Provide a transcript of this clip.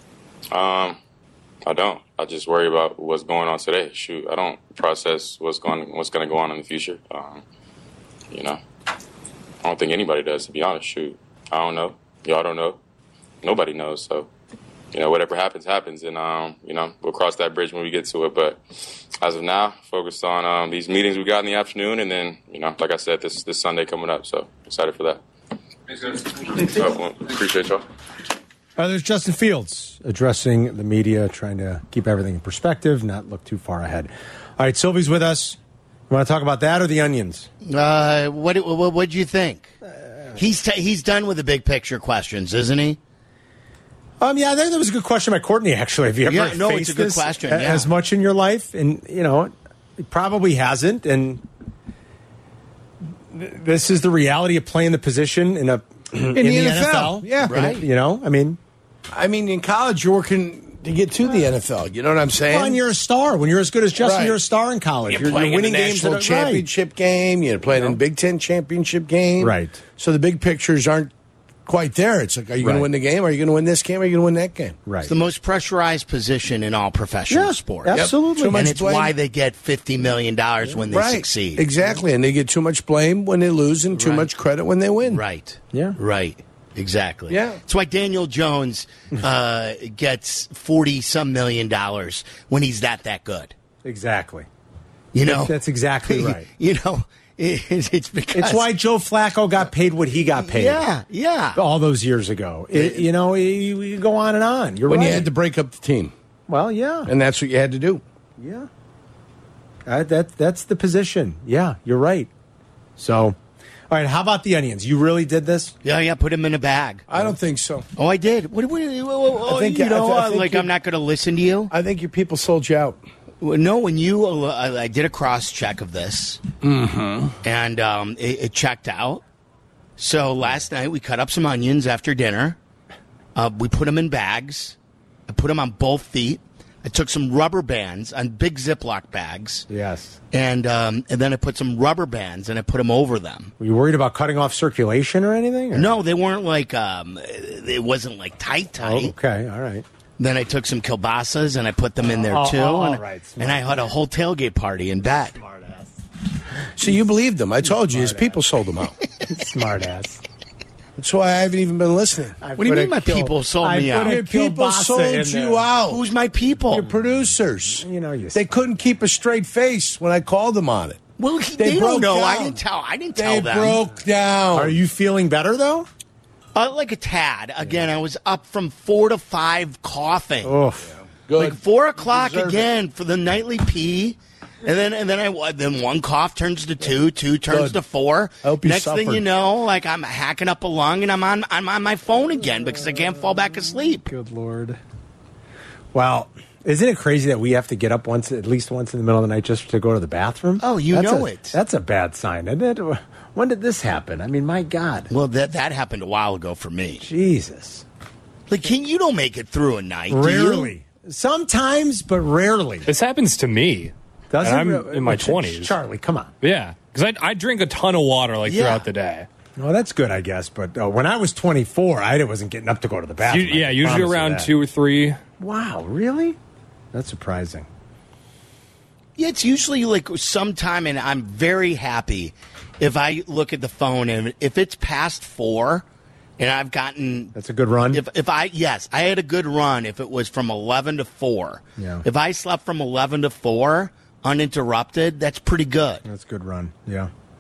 Um, I don't. I just worry about what's going on today. Shoot, I don't process what's going what's going to go on in the future. Um, you know, I don't think anybody does. To be honest, shoot, I don't know. Y'all don't know. Nobody knows. So you know, whatever happens, happens, and um, you know, we'll cross that bridge when we get to it. But as of now, focused on um, these meetings we got in the afternoon, and then you know, like I said, this this Sunday coming up. So excited for that. Thanks, guys. well, appreciate y'all. Uh, there's Justin Fields addressing the media, trying to keep everything in perspective, not look too far ahead. All right, Silvy's with us. You want to talk about that or the onions? Uh, what what what'd you think? He's t- he's done with the big picture questions, isn't he? Um, yeah, I think that was a good question by Courtney. Actually, have you ever Yeah, no, it's faced a good this question, yeah. as much in your life? And you know, it probably hasn't. And th- this is the reality of playing the position in a in, the NFL, yeah. In a- you know, I mean, I mean, in college, you're working to get to the NFL. You know what I'm saying? well, and you're a star. When you're as good as Justin, Right. you're a star in college. You're, playing winning in the games national at a- right. championship game. You're playing in Big Ten championship game. Right. So the big pictures aren't quite there. It's like, are you going to win the game? Are you going to win this game? Are you going to win that game? Right. It's the most pressurized position in all professional Yeah, sports. absolutely. Too much and it's blame. why they get fifty million dollars when they right. succeed. Exactly. And they get too much blame when they lose and too Right. much credit when they win. Right. Yeah. Right. Exactly. Yeah. That's why Daniel Jones uh, gets forty some million dollars when he's that that good. Exactly. You know. That's exactly right. you know. It, it's because It's why Joe Flacco got paid what he got paid. Yeah. Yeah. all those years ago. It, you know, you, you go on and on. You're When right. you had to break up the team. well, yeah, And that's what you had to do. yeah. Uh, that that's the position. Yeah, you're right. So, all right. How about the onions? You really did this? Yeah. Yeah. Put them in a bag. I don't think so. Oh, I did. What? what, what, what I think- you I know, th- I think like you- I'm not going to listen to you. I think your people sold you out. Well, No, when you, uh, I I did a cross check of this, Mm-hmm. and um, it, it checked out. So last night we cut up some onions after dinner. Uh, we put them in bags. I put them on both feet. I took some rubber bands on big Ziploc bags, Yes. and um, and then I put some rubber bands and I put them over them. Were you worried about cutting off circulation or anything? or- No, they weren't like um, it wasn't like tight Oh, tight. okay. All right. Then I took some kielbasa's and I put them in there Oh, too. all and, right, and I had a whole tailgate party in bed. So you believed them. I told you his people sold them out. Smart ass. That's why I haven't even been listening. What do you mean my people sold I me out? a Your people sold you there. out. Who's my people? Your producers. You know, you. They couldn't keep a straight face when I called them on it. well, They they, don't broke know. I down. didn't tell. I didn't They tell them. broke down. Are you feeling better though? Uh, like a tad. Again, I was up from four to five coughing. Oof. good? Like four o'clock deserve again for the nightly pee. And then, and then I, then one cough turns to two, two turns Good. to four. I hope you Next thing you know, like I'm hacking up a lung and I'm on, I'm on my phone again because I can't fall back asleep. Good lord. Well, isn't it crazy that we have to get up once, at least once in the middle of the night, just to go to the bathroom? Oh, you That's know a- it. That's a bad sign, isn't it? When did this happen? I mean, my God, Well, that that happened a while ago for me. Jesus. Like, can you don't make it through a night? do you? Rarely, sometimes, but rarely. This happens to me. Does And it? I'm Re- in my Ch- 20s. Charlie, come on. Yeah, because I, I drink a ton of water like Yeah. throughout the day. Well, that's good, I guess. But uh, when I was 24, I wasn't getting up to go to the bathroom. I yeah, can usually around two or three. Wow, really? That's surprising. Yeah, it's usually like sometime, and I'm very happy if I look at the phone and if it's past four, and I've gotten That's a good run. If if I yes, I had a good run. If it was from eleven to four, Yeah. If I slept from eleven to four uninterrupted, that's pretty good. That's a good run. Yeah.